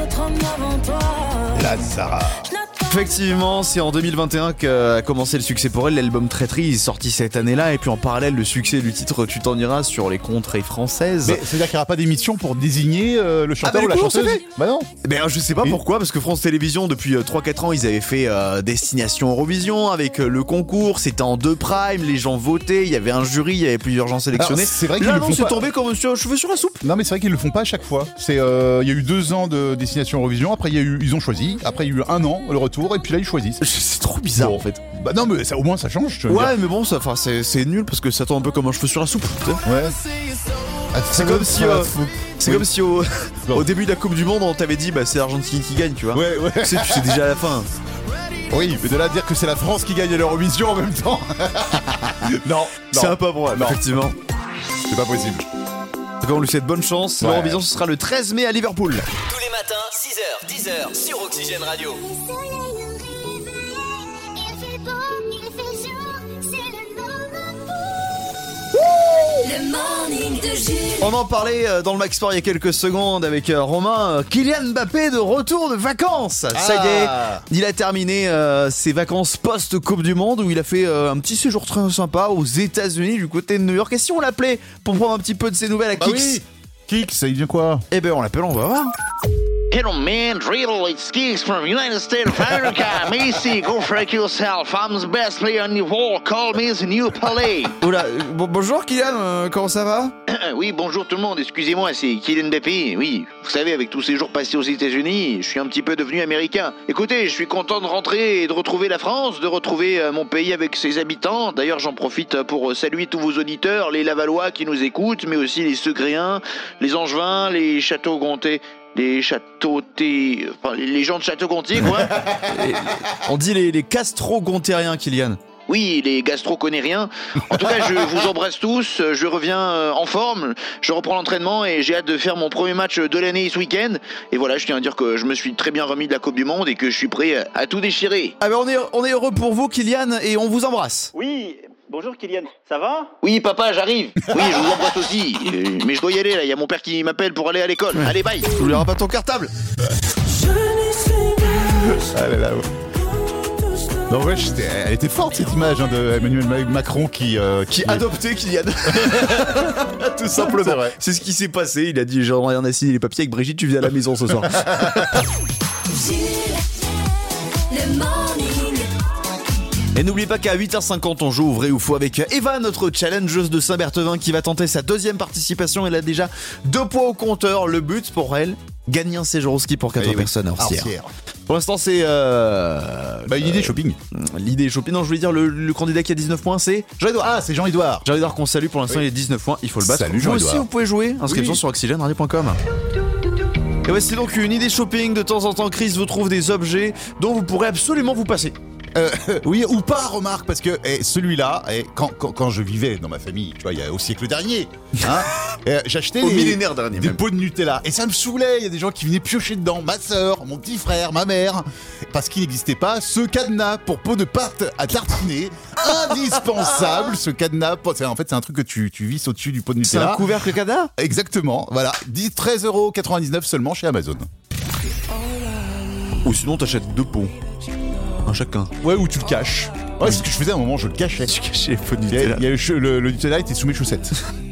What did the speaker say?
Lazara. Effectivement, c'est en 2021 qu'a commencé le succès pour elle. L'album Traîtrise, sorti cette année-là. Et puis en parallèle, le succès du titre Tu t'en iras sur les contrées françaises. Mais c'est-à-dire qu'il n'y aura pas d'émission pour désigner euh, le chanteur bah, ou la du coup, c'est chanteuse fait. Bah non. Ben je sais pas pourquoi parce que France Télévisions depuis euh, 3-4 ans ils avaient fait euh, Destination Eurovision avec euh, le concours c'était en deux primes les gens votaient il y avait un jury il y avait plusieurs gens sélectionnés Alors, c'est vrai qu'ils là le non font c'est pas. tombé comme sur cheveux sur la soupe Non mais c'est vrai qu'ils le font pas à chaque fois. C'est euh, il y a eu deux ans de destination Eurovision, après il y a eu ils ont choisi, après il y a eu un an le retour et puis là ils choisissent. C'est trop bizarre en fait. Bah non mais ça, au moins ça change. Tu vois ouais mais bon ça enfin c'est c'est nul parce que ça tombe un peu comme un cheveu sur la soupe tu sais. Ouais. Ah, c'est comme si euh, c'est Oui. comme si au, au début de la Coupe du Monde on t'avait dit bah c'est l'Argentine qui gagne tu vois Ouais, ouais. tu sais tu sais déjà à la fin Oui, mais de là à dire que c'est la France qui gagne à l'Eurovision en même temps. non, c'est un peu probable Non. effectivement c'est pas possible. En tout cas, on lui souhaite bonne chance Ouais. l'Eurovision ce sera le 13 mai à Liverpool Tous les matins, 6h, 10h, sur Oxygène Radio. Le morning de Jules. On en parlait euh, dans le Max Sport il y a quelques secondes avec euh, Romain. Euh, Kylian Mbappé de retour de vacances. Ça y est, Ah. il a terminé euh, ses vacances post-Coupe du Monde où il a fait euh, un petit séjour très sympa aux États-Unis du côté de New York. Et si on l'appelait pour prendre un petit peu de ses nouvelles à Bah Kix oui. Kix, ça vient quoi Eh ben on l'appelle, on va voir. Hello, man. Driddle, it's Geeks from United States of America. Macy, go fuck yourself. I'm the best player in the world. Call me the new Pelé. Oula, euh, bon- bonjour Kylian, euh, comment ça va oui, bonjour tout le monde. Excusez-moi, c'est Kylian Mbappé. Oui, vous savez, avec tous ces jours passés aux États-Unis, je suis un petit peu devenu américain. Écoutez, je suis content de rentrer et de retrouver la France, de retrouver euh, mon pays avec ses habitants. D'ailleurs, j'en profite euh, pour saluer tous vos auditeurs, les Lavallois qui nous écoutent, mais aussi les Segréens, les Angevins, les Château-Gontais. Les châteaux enfin, les gens de Château-Gontier, quoi. On dit les, les castro-gontériens, Kylian. Oui, les gastro connaît rien. En tout cas, je vous embrasse tous. euh, Je reviens euh, en forme. Je reprends l'entraînement et j'ai hâte de faire mon premier match de l'année ce week-end. Et voilà, je tiens à dire que je me suis très bien remis de la Coupe du Monde et que je suis prêt à tout déchirer. Ah ben on est, on est heureux pour vous Kylian et on vous embrasse. Oui, bonjour Kylian, ça va Oui, papa, j'arrive. Oui, je vous embrasse aussi. Euh, Mais je dois y aller là. Il y a mon père qui m'appelle pour aller à l'école. Allez, bye. Tu oublieras pas ton cartable Ah là là, ouais. Non, ouais, j'étais- elle était forte cette image hein, de Emmanuel Ma- Macron qui, euh, Qui adoptait Kylian. Tout C'est simplement. vrai. C'est ce qui s'est passé. Il a dit genre, on a signé les papiers avec Brigitte, tu viens à la maison ce soir. Jules, le morning. Et n'oubliez pas qu'à 8h50, on joue au vrai ou faux avec Eva, notre challengeuse de Saint-Berthevin qui va tenter sa deuxième participation. Elle a déjà deux points au compteur. Le but pour elle, gagner un séjour au ski pour 4 Eh oui, personnes à Orsières. Orsières. Pour l'instant, c'est. Euh, bah, l'idée shopping. L'idée shopping. Non, je voulais dire, le, le candidat qui a 19 points, c'est Jean-Edouard. Ah, c'est Jean-Edouard. Jean-Edouard qu'on salue. Pour l'instant, il a 19 points. Il faut le battre. Salut, Vous Jean-Édouard. aussi, vous pouvez jouer. Inscription Oui. sur oxygène.com. Et ouais, c'est donc une idée shopping. De temps en temps, Chris vous trouve des objets dont vous pourrez absolument vous passer. Euh, oui, ou pas, remarque, parce que eh, celui-là, eh, quand, quand, quand je vivais dans ma famille, tu vois, il y a au siècle dernier, hein, eh, j'achetais Au des- millénaire dernier, des même. pots de Nutella. Et ça me saoulait, il y a des gens qui venaient piocher dedans, ma soeur, mon petit frère, ma mère, parce qu'il n'existait pas ce cadenas pour pot de pâte à tartiner, indispensable, ce cadenas. pour- c'est- En fait, c'est un truc que tu, tu vis au-dessus du pot de C'est Nutella. un couvercle cadenas Exactement, voilà, 10 13,99€ seulement chez Amazon. Ou sinon, t'achètes deux pots. Un chacun. Ouais, ou tu le caches. Ouais, c'est ce que je faisais à un moment, je le cachais. Je cachais les pots de Nutella. Il y a le, che- le- le Nutella était sous mes chaussettes.